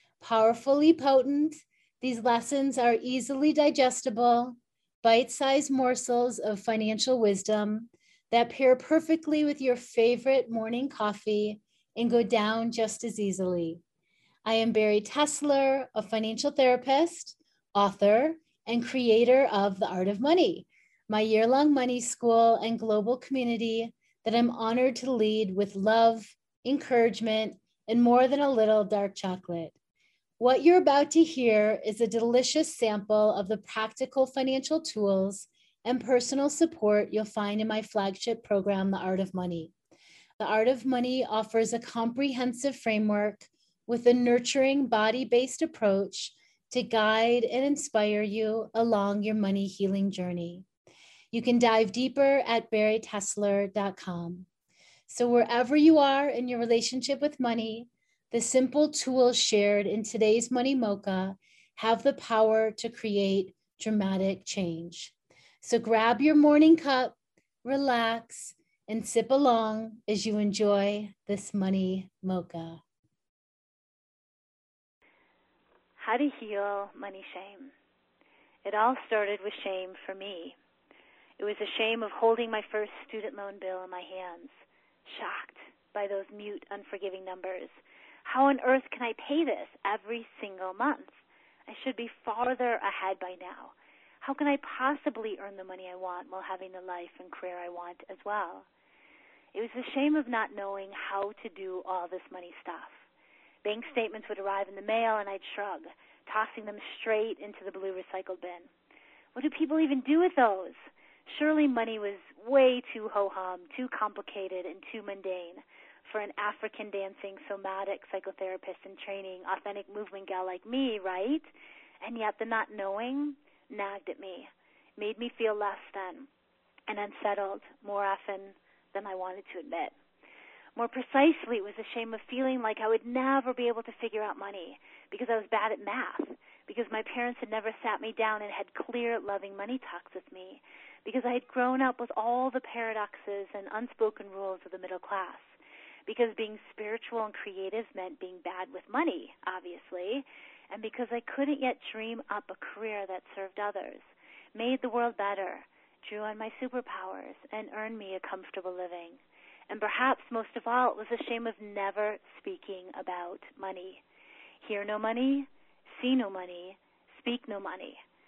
Powerfully potent, these lessons are easily digestible, bite sized morsels of financial wisdom that pair perfectly with your favorite morning coffee and go down just as easily. I am Bari Tessler, a financial therapist, author, and creator of The Art of Money, my year long money school and global community that I'm honored to lead with love, encouragement, and more than a little dark chocolate. What you're about to hear is a delicious sample of the practical financial tools and personal support you'll find in my flagship program, The Art of Money. The Art of Money offers a comprehensive framework with a nurturing body based approach to guide and inspire you along your money healing journey. You can dive deeper at baritessler.com. So, wherever you are in your relationship with money, the simple tools shared in today's Money Mocha have the power to create dramatic change. So, grab your morning cup, relax, and sip along as you enjoy this Money Mocha. How to heal money shame. It all started with shame for me. It was a shame of holding my first student loan bill in my hands, shocked by those mute, unforgiving numbers. How on earth can I pay this every single month? I should be farther ahead by now. How can I possibly earn the money I want while having the life and career I want as well? It was the shame of not knowing how to do all this money stuff. Bank statements would arrive in the mail and I'd shrug, tossing them straight into the blue recycled bin. What do people even do with those? Surely money was way too ho hum, too complicated, and too mundane for an African dancing somatic psychotherapist in training, authentic movement gal like me, right? And yet the not knowing nagged at me, made me feel less than and unsettled more often than I wanted to admit. More precisely, it was a shame of feeling like I would never be able to figure out money because I was bad at math, because my parents had never sat me down and had clear, loving money talks with me, because I had grown up with all the paradoxes and unspoken rules of the middle class, because being spiritual and creative meant being bad with money, obviously, and because I couldn't yet dream up a career that served others, made the world better, drew on my superpowers, and earned me a comfortable living. And perhaps most of all, it was a shame of never speaking about money. Hear no money, see no money, speak no money.